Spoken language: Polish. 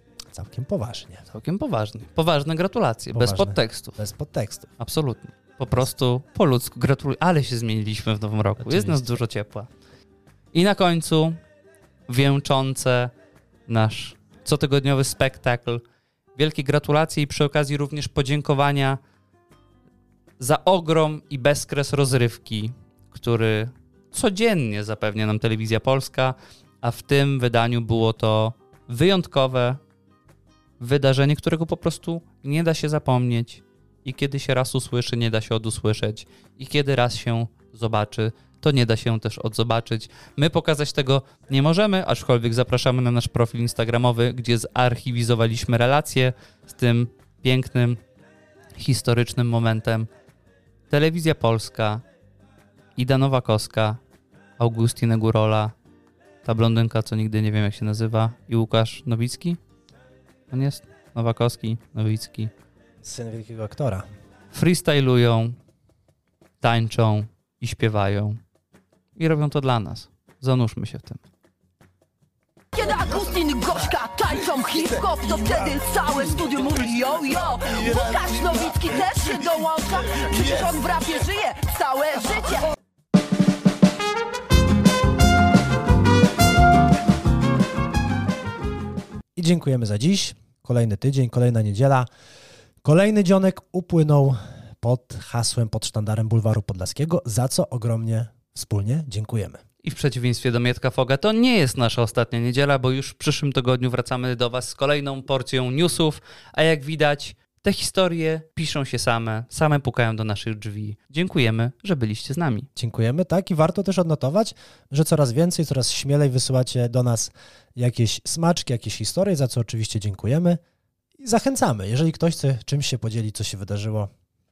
całkiem poważnie, Całkiem poważnie. Poważne gratulacje, bez Poważne. podtekstów. bez podtekstu. Absolutnie. Po prostu po ludzku gratuluję, ale się zmieniliśmy w nowym roku. Jest Oczywiście. nas dużo ciepła. I na końcu wieńczące nasz cotygodniowy spektakl. Wielkie gratulacje i przy okazji również podziękowania za ogrom i bezkres rozrywki, który codziennie zapewnia nam Telewizja Polska, a w tym wydaniu było to wyjątkowe wydarzenie, którego po prostu nie da się zapomnieć i kiedy się raz usłyszy, nie da się odusłyszeć, i kiedy raz się zobaczy, to nie da się też odzobaczyć. My pokazać tego nie możemy, aczkolwiek zapraszamy na nasz profil Instagramowy, gdzie zarchiwizowaliśmy relacje z tym pięknym, historycznym momentem. Telewizja Polska, Ida Nowakowska, Augustin Górola, ta blondynka, co nigdy nie wiem jak się nazywa, i Łukasz Nowicki? On jest? Nowakowski, Nowicki Syn wielkiego aktora. freestylują, tańczą i śpiewają. I robią to dla nas. Zanurzmy się w tym. Kiedy Agustin Gośka tańczą hip-hop, to wtedy całe studio mówi yo yo. Łukasz Nowicki też się dołącza, przecież on w rapie żyje całe życie. I dziękujemy za dziś. Kolejny tydzień, kolejna niedziela. Kolejny dzionek upłynął pod hasłem, pod sztandarem Bulwaru Podlaskiego, za co ogromnie wspólnie dziękujemy. I w przeciwieństwie do Mietka Foga, to nie jest nasza ostatnia niedziela, bo już w przyszłym tygodniu wracamy do Was z kolejną porcją newsów, a jak widać, te historie piszą się same, same pukają do naszych drzwi. Dziękujemy, że byliście z nami. Dziękujemy, tak? I warto też odnotować, że coraz więcej, coraz śmielej wysyłacie do nas jakieś smaczki, jakieś historie, za co oczywiście dziękujemy i zachęcamy. Jeżeli ktoś chce czymś się podzielić, co się wydarzyło,